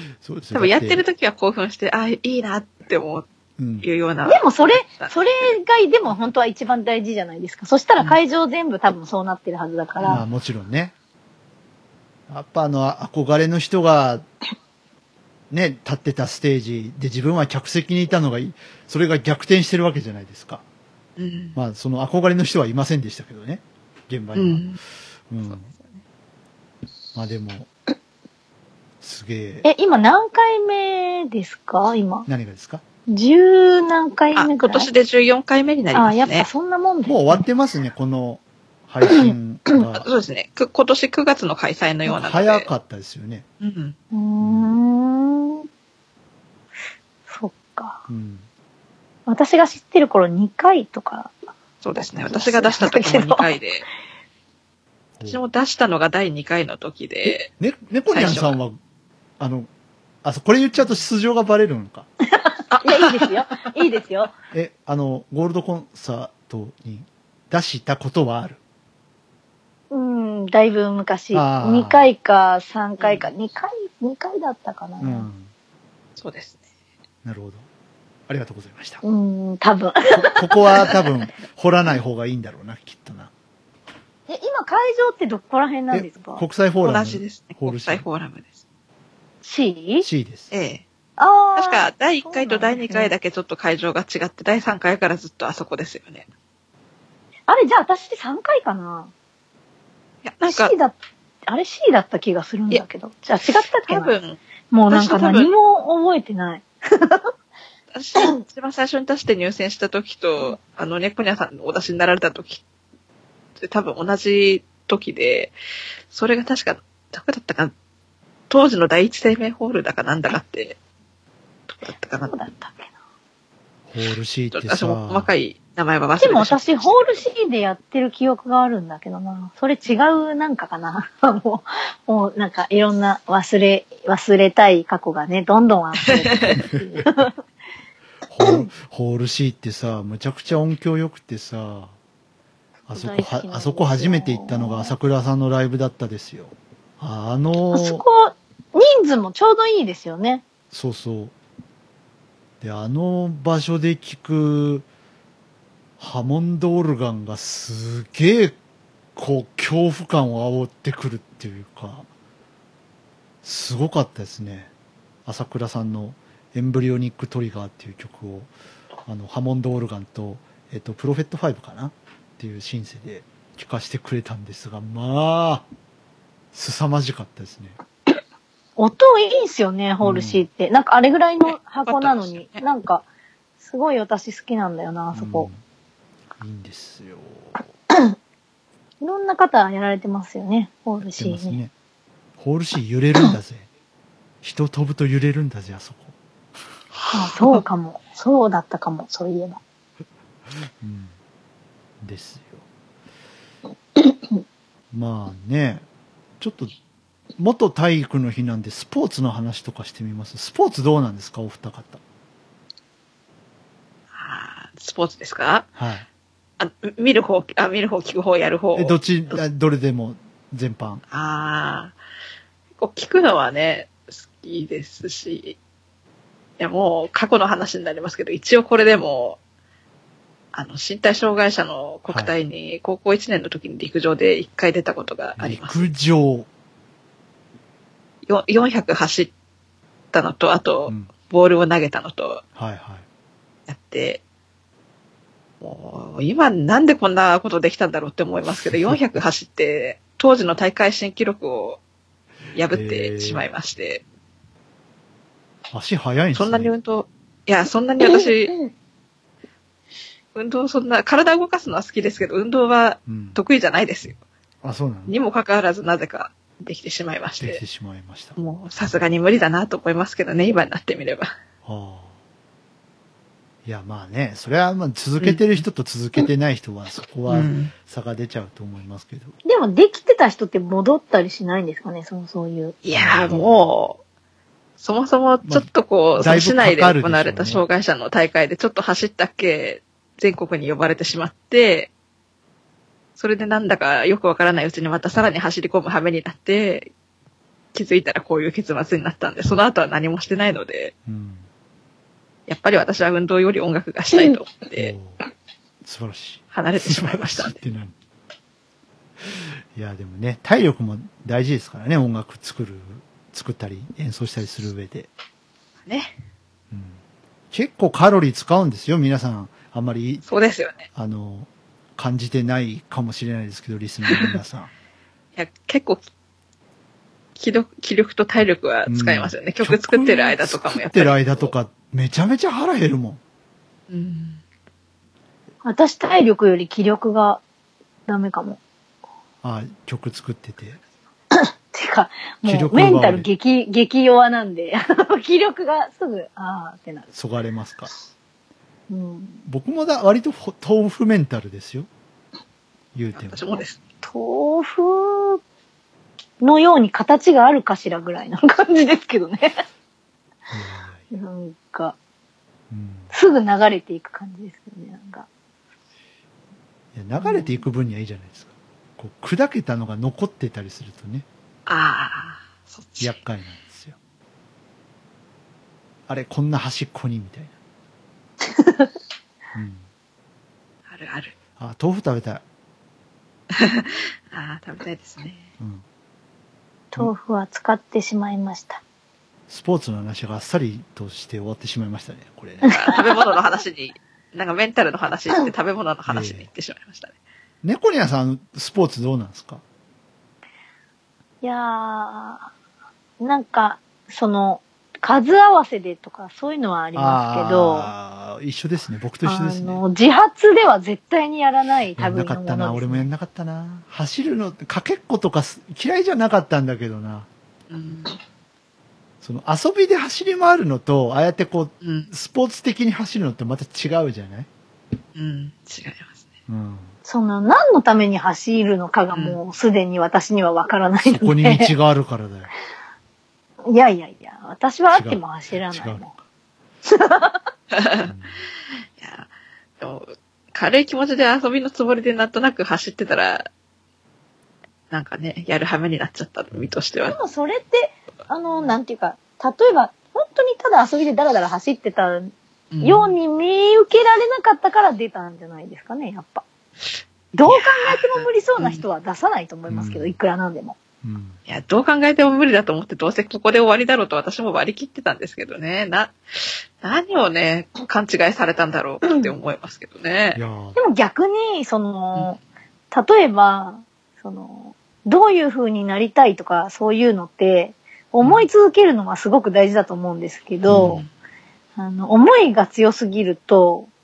そうです多分やってる、時は興奮して、あ、いいなって思ううん、いうような。でもそれだ、それが、でも本当は一番大事じゃないですか。そしたら会場全部多分そうなってるはずだから。まあもちろんね。やっぱあの、憧れの人が、ね、立ってたステージで自分は客席にいたのがい、それが逆転してるわけじゃないですか。うん。まあその憧れの人はいませんでしたけどね、現場うには。ん。うん。そうですよねまあでも、すげえ。え、今何回目ですか今。何がですか十何回目あ、ぐらい今年で14回目になりあ、ますね。やっぱそんなもんで。もう終わってますね、この配 信あが。そうですね。く今年9月の開催のようなので。早かったですよね。うん。うーん。そっか。うん。私が知ってる頃2回とか。そうですね。私が出した時も2回で。私も出したのが第2回の時で。ね、猫ニャンさんは、あの、あ、そうこれ言っちゃうと出場がバレるのか。いや、いいですよ。いいですよ。え、あの、ゴールドコンサートに出したことはある。うん、だいぶ昔。あー2回か3回か。2回、2回だったかな。う。うんそうですね。なるほど。ありがとうございました。こーん、多分。 ここは多分、掘らない方がいいんだろうな、きっとな。え、今会場ってどこら辺なんえですか国際フォーラム。同じですね。ホール国シー際フォーラムです。 ?C? C です。ええ。ああ。確か、第1回とそうな第んですね2回だけちょっと会場が違って、第3回からずっとあそこですよね。あれ、じゃあ私3回かな。いや、なんか C、だ、あれ C だった気がするんだけど。じゃあ違ったっけ多な分、もうなんか私多分何も覚えてない。私、一番最初に出して入選した時と、あの、猫ニャさんのお出しになられた時って多分同じ時で、それが確か、どこだったか、当時の第一生命ホールだかなんだかって、どこだったかどうな。だったっけな。ホール C っちょってとさ。私も細かい名前は忘れてでもしまった私、ホール C でやってる記憶があるんだけどな。それ違うなんかかな。 もう、もうなんかいろんな忘れ、忘れたい過去がね、どんどん忘れてくっていうホーホール C ってさ、むちゃくちゃ音響良くてさ、あそこ大好きなんはです、よあそこ初めて行ったのが朝倉さんのライブだったですよ。ああのあそこ、人数もちょうどいいですよね。そうそう。で、あの場所で聞くハモンドオルガンがすげえ、こう、恐怖感を煽ってくるっていうか、すごかったですね。朝倉さんのエンブリオニックトリガーっていう曲を、あの、ハモンドオルガンと、えっと、プロフェット5かなっていうシンセで聴かせてくれたんですが、まあ、凄まじかったですね。音いいんすよね、ホール C って。なんかあれぐらいの箱なのよかっにたで。すよねなんか、すごい私好きなんだよな、あそこ。うん。いいんですよ。いろんな方やられてますよね、ホール C やってますね。ね。ホール C 揺れるんだぜ。人飛ぶと揺れるんだぜ、あそこ。あそうかも。そうだったかも、そういえば。うん。ですよ。まあね、ちょっと、元体育の日なんでスポーツの話とかしてみます。スポーツどうなんですか、お二方。あースポーツですかはい。あ、見る方、あ、見る方、聞く方、やる方。え、どっち、あどれでも全般。ああ、結構聞くのはね、好きですし、いやもう過去の話になりますけど、一応これでも、あの、身体障害者の国体に高校1年の時に陸上で1回出たことがあります。陸上。よ400走ったのと、あうと、ん。ボールを投げたのと、はいはい。やって、もう、今なんでこんなことできたんだろうって思いますけど、400走って、当時の大会新記録を破ってしまいまして。足早いんですそね。んなに運動、いや、そんなに私、運動そんな、体動かすのは好きですけど、運動はうん、得意じゃないですよ。あ、そうなのにもかかわらずなぜかできてしまいましできてて。しまいました。あもうさすがに無理だなと思いますけどね、今になってみれば。あ。いや、まあね、それはまあ続けてる人と続けてない人は、そこはうん差が出ちゃうと思いますけど。でも、できてた人って戻ったりしないんですかね、そのそういう。いやーもう、そもそもちょっとこまあう、だいぶ市内でかかるでし行ょうねわれた障害者の大会でちょっと走ったっけ、全国に呼ばれてしまって、それでなんだかよくわからないうちにまたさらに走り込む羽目になって、気づいたらこういう結末になったんで、その後は何もしてないので、うん。やっぱり私は運動より音楽がしたいと思って、おー素晴らしい。離れてしまいましたんで。って何いや、でもね、体力も大事ですからね、音楽作る、作ったり演奏したりする上で。ね。うん、結構カロリー使うんですよ、皆さん。あんまり、そうですよね。あの、感じてないかもしれないですけど、リスナーの皆さん。いや、結構、気力、気力と体力は使いますよね。曲作ってる間とかもやっぱり。作ってる間とか、めちゃめちゃ腹減るもん。うん。私、体力より気力がダメかも。あ曲作ってて。てか、気もう力奪わメれるンタル激、激弱なんで、 気力がすぐ、あーってなる。そがれますか。うん。僕もだ、割とほ豆腐メンタルですよ。言うても。私もです。豆腐のように形があるかしらぐらいな感じですけどね。いやいやいやなんか、うんすぐ流れていく感じですけどね、なんか。いや流れていく分にはいいじゃないですか。こう砕けたのが残ってたりするとね、ああ、そっち。厄介なんですよ。あれ、こんな端っこにみたいな。うん、あるある。あ、豆腐食べたい。ああ、食べたいですね。うん、豆腐は使ってしまいました。スポーツの話があっさりとして終わってしまいましたね、これね、あ ー食べ物の話に、なんかメンタルの話って食べ物の話に行ってしまいましたね。猫ニャさん、スポーツどうなんですかいやー、なんか、その、数合わせでとかそういうのはありますけど、あー一緒ですね。僕と一緒ですね。の、自発では絶対にやらないやんな類のものです、かね。ったな。俺もやんなかったな。走るの、かけっことかす嫌いじゃなかったんだけどな。うん。その遊びで走り回るのと、ああやってこうんう、。スポーツ的に走るのってまた違うじゃないうん。違いますね。うん。その、何のために走るのかがもうすでに私にはわからないのそで。こに道があるからだよ。いやいやいや、私はあっても走ら違ないうもん。のか。いやー、でも、軽い気持ちで遊びのつもりでなんとなく走ってたら、なんかね、やる羽目になっちゃった身としてでは。もそれって、あの、なんていうか、例えば、本当にただ遊びでダラダラ走ってたうんように見受けられなかったから出たんじゃないですかね、やっぱ。どう考えても無理そうな人は出さないと思いますけど、うんいくらなんでも。うん。いや、どう考えても無理だと思って、どうせここで終わりだろうと私も割り切ってたんですけどね。な、何をね、勘違いされたんだろうって思いますけどいね。やーでも逆に、その、例えば、その、どういう風になりたいとか、そういうのって、思い続けるのはすごく大事だと思うんですけど、あの、思いが強すぎると、